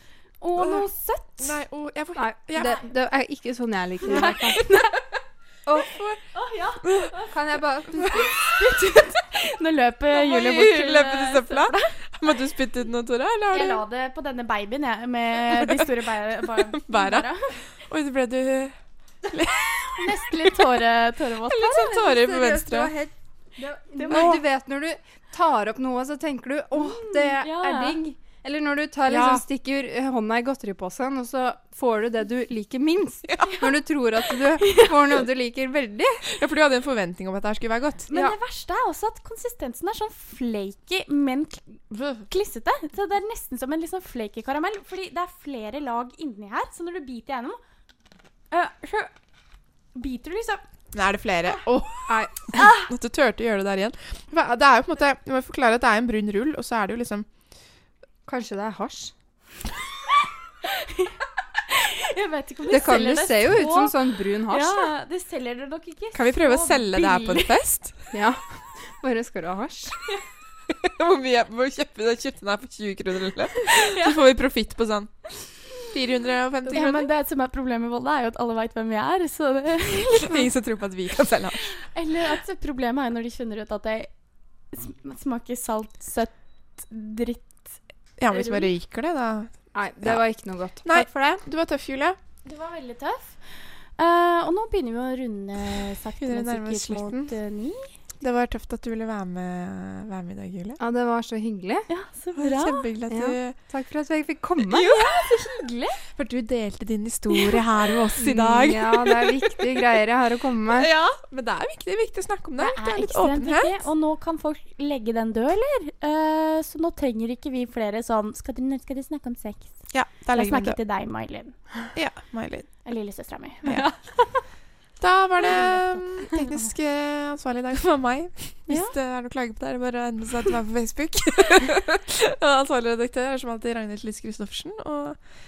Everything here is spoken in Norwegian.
Og Åh. noe søtt. Nei, å, jeg får Nei, Ja. det, det er ikke sånn jeg liker det. i hvert fall. Kan jeg bare Nå løper Julie Oi, bort til løpet i eh, søpla. Måtte du spytte ut noe, Tora? Eller Jeg la har du det på denne babyen, jeg, med de store bæ- bæ- Bæra. Oi, så ble du litt Nesten litt tåre, tårevåt. sånn tårer på Seriøst, det venstre. var helt- det- Det Når Du vet når du tar opp noe, så tenker du 'Å, det ja. er digg'. Eller når du tar, Ja. liksom, stikker eh, hånda i godteriposen, og så får du det du liker minst. Når du tror at du får noe du liker veldig. Ja, for du hadde en forventning om at det her skulle være godt. Men Ja. det verste er også at konsistensen er sånn flaky, men kl- klissete. Så Det er nesten som en litt sånn flaky karamell, fordi det er flere lag inni her. Så når du biter gjennom, øh, så biter du liksom Men er det flere? Åh, nei. At du turte å gjøre det der igjen. Hva- Det er jo på en måte, Jeg må forklare at det er en brun rull, og så er det jo liksom Kanskje det er hasj? Jeg vet ikke om de Det kan selger jo det se jo ut så- som sånn brun hasj. Ja, de selger det nok ikke. Kan vi prøve å så selge det her på en billig. fest? Ja. Bare skal du ha hasj? Hvor mye hvor kjøpte den kjøpte den her for 20 kroner, eller? Så får vi profitt på sånn 450 Ja, men kroner. det som er problemet med Volda, er jo at alle veit hvem vi er. Så det Ingen som tror på at vi kan selge den. Eller at problemet er når de finner ut at det sm- smaker salt, søtt, dritt. Ja, men hvis man røyker det, da Nei, det Ja. var ikke noe godt. Nei. Takk for det. Du var tøff, Julie. Du var veldig tøff. Eh, og nå begynner vi å runde sakte, Begynner men å nærme oss sikkert mot eh, ni. Det var tøft at du ville være med, være med i dag, Julie. Ja, det var så hyggelig. Ja, så bra. Kjempehyggelig at du Takk for at jeg fikk komme. Hyggelig. For du delte din historie her med oss i dag. Mm, Ja, det er viktige greier jeg har å komme med. Ja, men det er viktig, viktig å snakke om det. Det Det er er litt ekstremt åpenhet. viktig. Og nå kan folk legge den død, eller? Eh, så nå trenger ikke vi flere sånn Skal dere, når skal dere snakke om sex? Ja, der Jeg legger vi snakker det. til deg, Mailin. Ja, Mailin. Lillesøstera mi. Ja. Da var det mm, teknisk eh, ansvarlig i dag for meg. Hvis Ja. det er noe klage på det, er det bare å henvende seg til meg på Facebook. og ansvarlig redaktør er som alltid Ragnhild Lise Christoffersen. Og